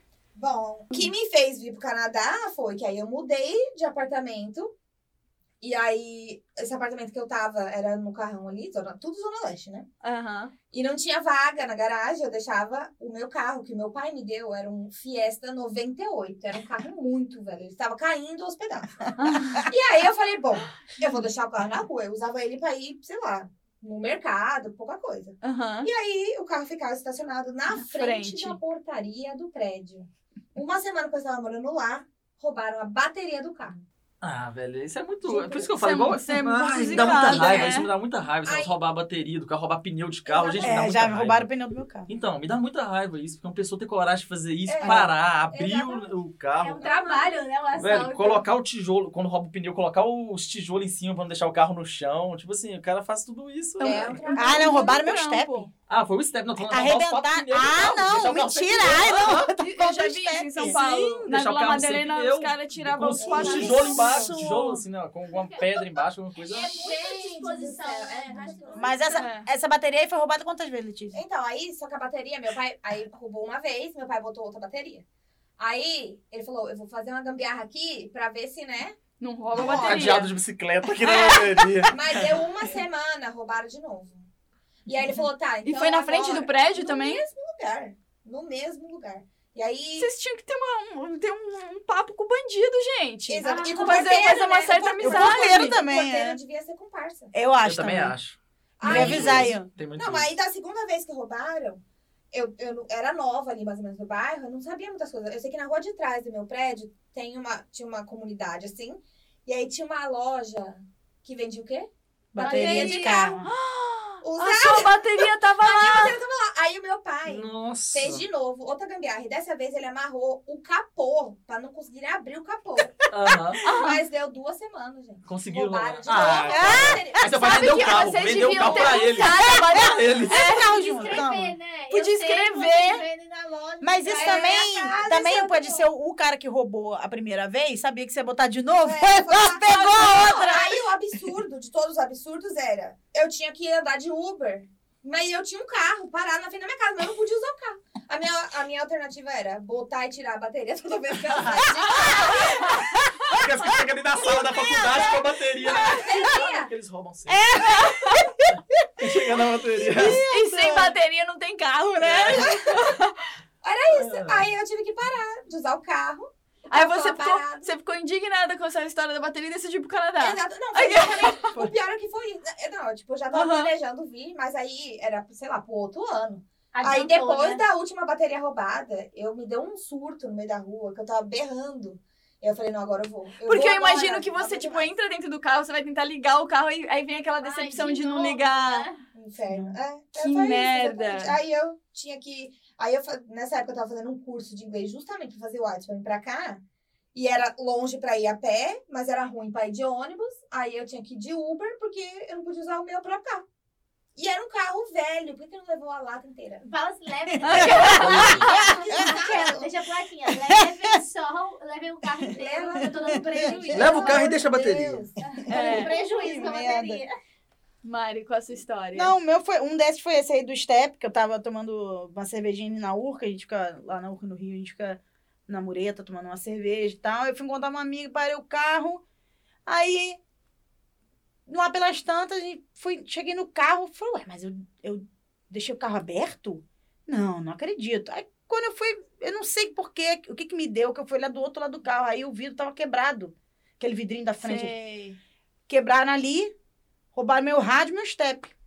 Bom, o que me fez vir pro Canadá foi que aí eu mudei de apartamento. E aí, esse apartamento que eu tava era no carrão ali, zona- tudo Zona Leste, né? Aham. E não tinha vaga na garagem, eu deixava o meu carro, que meu pai me deu, era um Fiesta 98. Era um carro muito velho, ele estava caindo aos pedaços. e aí eu falei, bom, eu vou deixar o carro na rua. Eu usava ele para ir, sei lá, no mercado, pouca coisa. Aham. E aí o carro ficava estacionado na frente, frente. da portaria do prédio. Uma semana que eu estava morando lá, roubaram a bateria do carro. Ah, velho, isso é muito. Gente, é por isso que eu isso falei, é igual. muito- isso é muito Ai, me dá muita complicado, raiva, né? isso me dá muita raiva. Se Ai. elas roubar a bateria do carro, roubar pneu de carro, gente, me dá É, muita já raiva. roubaram o pneu do meu carro. Então, me dá muita raiva isso, porque uma pessoa ter coragem de fazer isso, É. parar, abrir Exatamente. o, o É carro. um trabalho, né? O assalto. Velho, colocar o tijolo, quando rouba o pneu, colocar os tijolos em cima pra não deixar o carro no chão. Tipo assim, o cara faz tudo isso. É, velho. um Ah, não, roubaram meu Trampo. step. Ah, foi o step. Não, tô falando, roubar os quatro Arrebentar. pneus do Ah, carro, deixar não, o carro sem mentira. pneu. Ai, não. Eu já vi isso em São Sim, Paulo. Na deixar o Vila carro sem Madalena, pneu, os caras tiravam Com os os- quadros. um quadros. tijolo embaixo, Isso. tijolo assim, né? Com alguma pedra embaixo, alguma coisa. É muita disposição. É, acho que não- Mas essa, essa bateria aí foi roubada quantas vezes, Letícia? Então, aí, só que a bateria, meu pai, aí roubou uma vez, meu pai botou outra bateria. Aí, ele falou, eu vou fazer uma gambiarra aqui pra ver se, né? Não rouba a Não, bateria. Cadeado de bicicleta aqui na bateria. Mas deu uma semana, roubaram de novo. E aí ele falou, tá, então E foi na agora- frente do prédio no também? mesmo lugar. No mesmo lugar. E aí... Vocês tinham que ter, uma- um, ter um, um papo com o bandido, gente. Exato. Ah, e com mas é- porteiro, mas é uma né? certa Com amizade. porteiro. O porteiro também, O porteiro é. devia ser comparsa. Eu acho Eu também acho. Aí- Tem avisar aí, muito ó. isso, Tem muito Não, isso. aí da segunda vez que roubaram, eu, eu não- era nova ali, mais ou menos, no bairro, eu não sabia muitas coisas. Eu sei que na rua de trás do meu prédio tem uma, tinha uma comunidade, assim, e aí tinha uma loja que vendia o quê? Bateria de Bateria. carro. Usa... A sua bateria tava lá. Aí o meu pai Ah. Nossa. fez de novo outra gambiarra, e dessa vez ele amarrou o capô, pra não conseguir abrir o capô. Aham. Mas deu duas semanas, gente. Conseguiram. Roubaram de Ah, novo. Aí seu pai vendeu o carro. Vendeu o carro pra ele. usado a bateria. Pra ele. É, carro Podia junto. escrever, Não. né? Podia Eu sei escrever. quantas vendem na loja, Mas isso É, também, casa, também seu pode tio. ser o, o cara que roubou a primeira vez, sabia que você ia botar de novo? É, Foi foi lá. lá, pegou a outra. Aí o absurdo de todos os absurdos era: eu tinha que andar de Uber, mas eu tinha um carro parado na frente da minha casa, mas eu não podia usar o carro. A minha, a minha alternativa era botar e tirar a bateria toda vez que eu saía. Porque as que chegam ali da sala da faculdade com a bateria. É. É Né? Que eles roubam sempre. É. Chega na bateria. E sem bateria não tem carro, né? É Aí eu tive que parar de usar o carro. Aí Eu você tava ficou, parada. você ficou indignada com essa história da bateria e decidiu ir pro Tá. Canadá. Exato. Não, foi exatamente- o pior é que foi. isso. Eu- Não, eu, tipo, eu já tava Aham. planejando vir, mas aí era, sei lá, pro outro ano. aí Adiantou, depois né? da última bateria roubada, eu me dei um surto no meio da rua, que eu tava berrando. Eu falei, não, agora eu vou. Eu Porque vou eu imagino agora, que não você, aguento tipo, mais. entra dentro do carro, você vai tentar ligar o carro e aí vem aquela decepção Ai, de, não novo, ligar. né? Inferno. É, Que é, foi isso, merda. exatamente. Aí eu tinha que. Aí eu fa- nessa época eu tava fazendo um curso de inglês justamente pra fazer o Whats pra vir pra cá. E era longe pra ir a pé, mas era ruim pra ir de ônibus. Aí eu tinha que ir de Uber, porque eu não podia usar o meu próprio carro. E era um carro velho, por que que não levou a lata inteira? Fala assim, se leve. assim. Deixa a plaquinha. Leve só, leve o carro inteiro. Eu tô dando prejuízo. Leva o carro e Pelo deixa a amor de bateria. Deus. Tô dando prejuízo Que na É. merda. bateria. Mari, com a sua história. Não, o meu foi. Um desses foi esse aí do Step, que eu tava tomando uma cervejinha na Urca, a gente fica lá na Urca no Rio, a gente fica na mureta tomando uma cerveja e tal. Eu fui encontrar uma amiga, parei o carro. Aí, lá pelas tantas, a gente fui, cheguei no carro, falei, ué, mas eu, eu deixei o carro aberto? Não, não acredito. Aí quando eu fui, eu não sei porquê, o que que me deu, que eu fui lá do outro lado do carro, aí o vidro tava quebrado. Aquele vidrinho da tipo, frente. Sei. Quebraram ali, roubaram meu rádio e meu step.